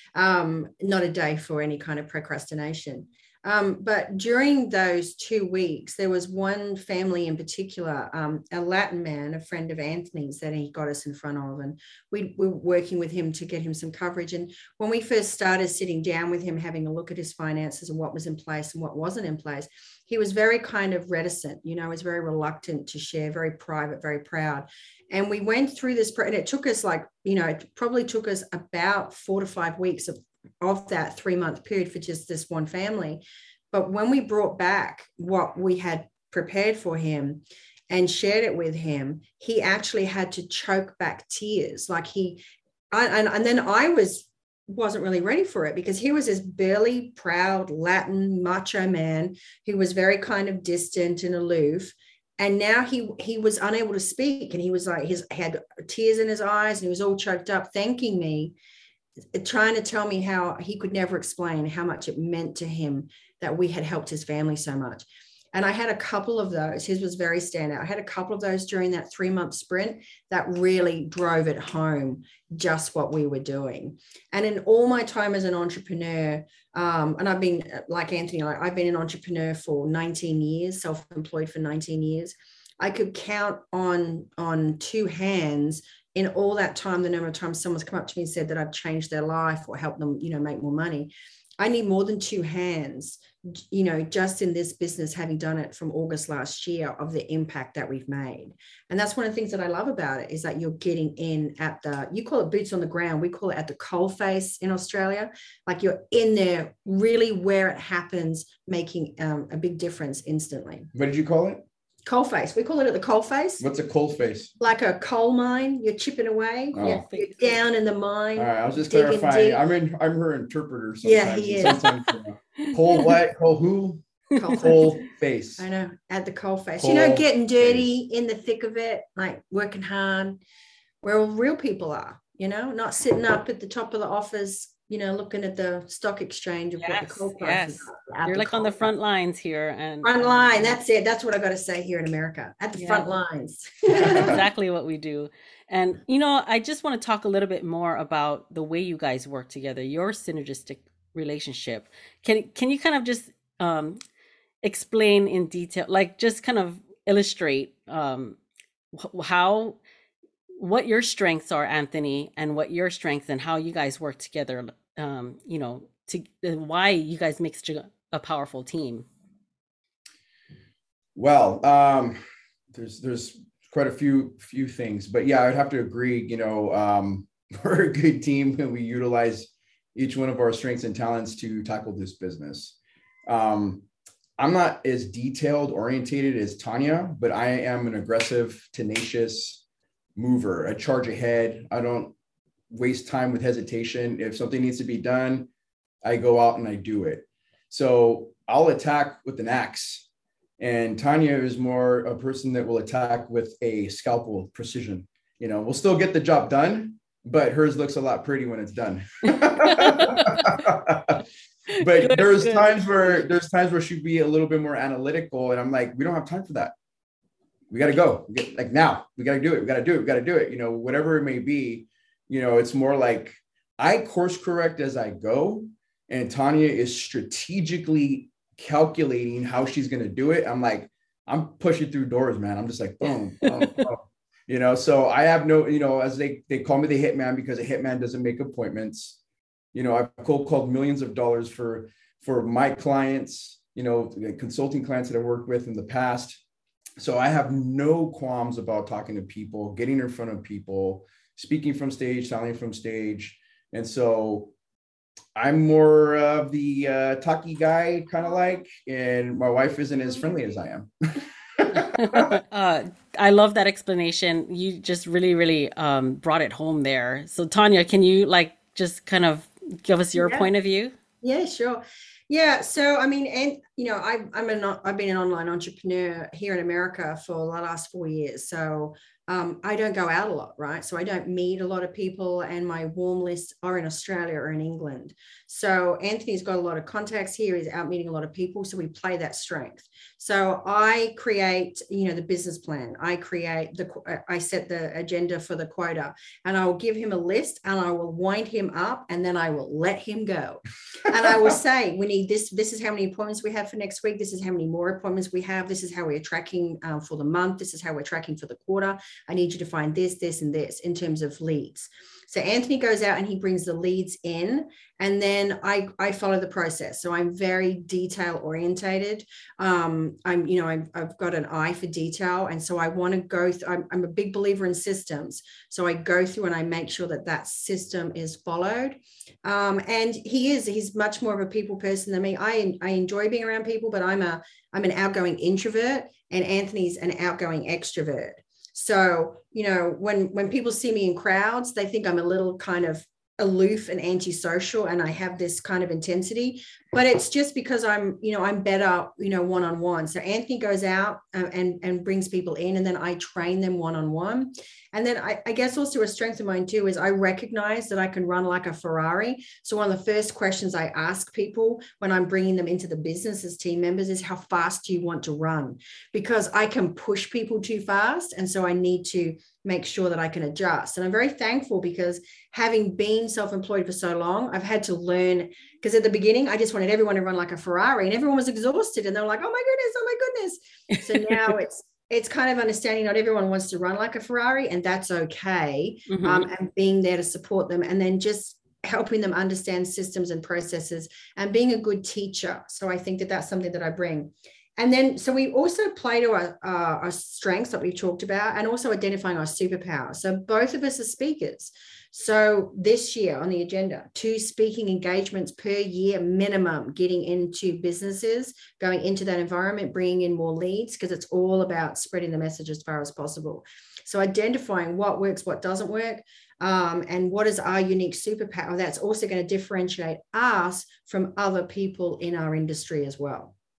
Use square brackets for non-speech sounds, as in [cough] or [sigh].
Um, not a day for any kind of procrastination. Um, but during those two weeks, there was one family in particular, um, a Latin man, a friend of Anthony's, that he got us in front of, and we, we were working with him to get him some coverage. And when we first started sitting down with him, having a look at his finances and what was in place and what wasn't in place, he was very kind of reticent, you know, was very reluctant to share, very private, very proud. And we went through this, and it took us like, you know, it probably took us about four to five weeks of, of that three month period for just this one family. But when we brought back what we had prepared for him, and shared it with him, he actually had to choke back tears. Like he, I, and, and then I was wasn't really ready for it because he was this burly, proud Latin macho man who was very kind of distant and aloof. And now he he was unable to speak, and he was like his had tears in his eyes, and he was all choked up, thanking me, trying to tell me how he could never explain how much it meant to him that we had helped his family so much. And I had a couple of those. His was very standout. I had a couple of those during that three month sprint that really drove it home just what we were doing. And in all my time as an entrepreneur, um, and I've been like Anthony, like I've been an entrepreneur for 19 years, self employed for 19 years. I could count on on two hands in all that time the number of times someone's come up to me and said that I've changed their life or helped them, you know, make more money. I need more than two hands, you know, just in this business, having done it from August last year, of the impact that we've made. And that's one of the things that I love about it is that you're getting in at the, you call it boots on the ground, we call it at the coal face in Australia. Like you're in there, really where it happens, making um, a big difference instantly. what did you call it Coal face, we call it at the coal face, what's a coal face like a coal mine. You're chipping away, Oh. you're, you're down in the mine. all right i was just Digging clarifying. I'm in i'm her interpreter sometimes Yeah, he and is. sometimes, uh, you [laughs] know, what? Cold who? Coal face. face I know, at the coal face. you know, getting dirty in the thick of it, like working hard, where all real people are, you know, not sitting up at the top of the office, you know, looking at the stock exchange of what the coal prices yes. are. you're like on the front lines here and front line. That's it. That's what I got to say here in America at the Yeah. front lines. [laughs] [laughs] Exactly what we do. And you know, I just want to talk a little bit more about the way you guys work together, your synergistic relationship. Can can you kind of just um explain in detail, like just kind of illustrate um, how what your strengths are, Anthony, and what your strengths and how you guys work together. Um, you know, to why you guys make such a, a powerful team. Well, um, there's there's quite a few few things, but yeah, I'd have to agree. You know, um, [laughs] we're a good team and we utilize each one of our strengths and talents to tackle this business. Um, I'm not as detailed orientated as Tanya, but I am an aggressive, tenacious mover. I charge ahead. I don't waste time with hesitation. If something needs to be done, I go out and I do it. So I'll attack with an axe. And Tanya is more a person that will attack with a scalpel precision. You know, we'll still get the job done, but hers looks a lot pretty when it's done. [laughs] but there's times where there's times where she'd be a little bit more analytical, and I'm like, we don't have time for that. We got to go. Get, like now, we got to do it. We got to do it. We got to do it. You know, whatever it may be. You know, it's more like I course correct as I go, and Tanya is strategically calculating how she's going to do it. I'm like, I'm pushing through doors, man. I'm just like, boom, boom, [laughs] boom. You know, so I have no, you know, as they they call me the hitman because a hitman doesn't make appointments you know i've cold called millions of dollars for for my clients you know consulting clients that i've worked with in the past so i have no qualms about talking to people getting in front of people speaking from stage telling from stage and so i'm more of the uh, talky guy kind of like and my wife isn't as friendly as i am [laughs] uh, I love that explanation. You just really, really um, brought it home there. So, Tanya, can you like just kind of give us your yeah. point of view? Yeah, sure. Yeah, so I mean, and you know, I, I'm an I've been an online entrepreneur here in America for the last four years. So um, I don't go out a lot, right? So I don't meet a lot of people, and my warm lists are in Australia or in England. So Anthony's got a lot of contacts here. He's out meeting a lot of people. So we play that strength. So I create, you know, the business plan. I create the, I set the agenda for the quota, and I will give him a list, and I will wind him up, and then I will let him go. and I will [laughs] say, we need this. This is how many appointments we have for next week. This is how many more appointments we have. This is how we're tracking um, for the month. This is how we're tracking for the quarter I need you to find this, this, and this in terms of leads. So Anthony goes out and he brings the leads in, and then I, I follow the process. So I'm very detail orientated. Um, I'm, you know, I've, I've got an eye for detail. And so I want to go through, I'm, I'm a big believer in systems. So I go through and I make sure that that system is followed. Um, and he is, he's much more of a people person than me. I, I enjoy being around people, but I'm a, I'm an outgoing introvert and Anthony's an outgoing extrovert. So, you know, when when people see me in crowds, they think I'm a little kind of aloof and antisocial and I have this kind of intensity, but it's just because I'm, you know, I'm better, you know, one on one. So Anthony goes out uh, and and brings people in, and then I train them one on one. And then I, I, guess also a strength of mine too is I recognize that I can run like a Ferrari. So one of the first questions I ask people when I'm bringing them into the business as team members is how fast do you want to run? Because I can push people too fast, and so I need to make sure that I can adjust. And I'm very thankful because having been self employed for so long, I've had to learn. Because at the beginning, I just wanted everyone to run like a Ferrari and everyone was exhausted and they're like, oh my goodness, oh my goodness. So [laughs] now it's, it's kind of understanding not everyone wants to run like a Ferrari and that's okay. Mm-hmm. Um, and being there to support them and then just helping them understand systems and processes and being a good teacher. So I think that that's something that I bring. And then, so we also play to our, our strengths that we've talked about and also identifying our superpower. So both of us are speakers. So this year on the agenda, two speaking engagements per year minimum, getting into businesses, going into that environment, bringing in more leads, because it's all about spreading the message as far as possible. So identifying what works, what doesn't work, um, and what is our unique superpower that's also going to differentiate us from other people in our industry as well.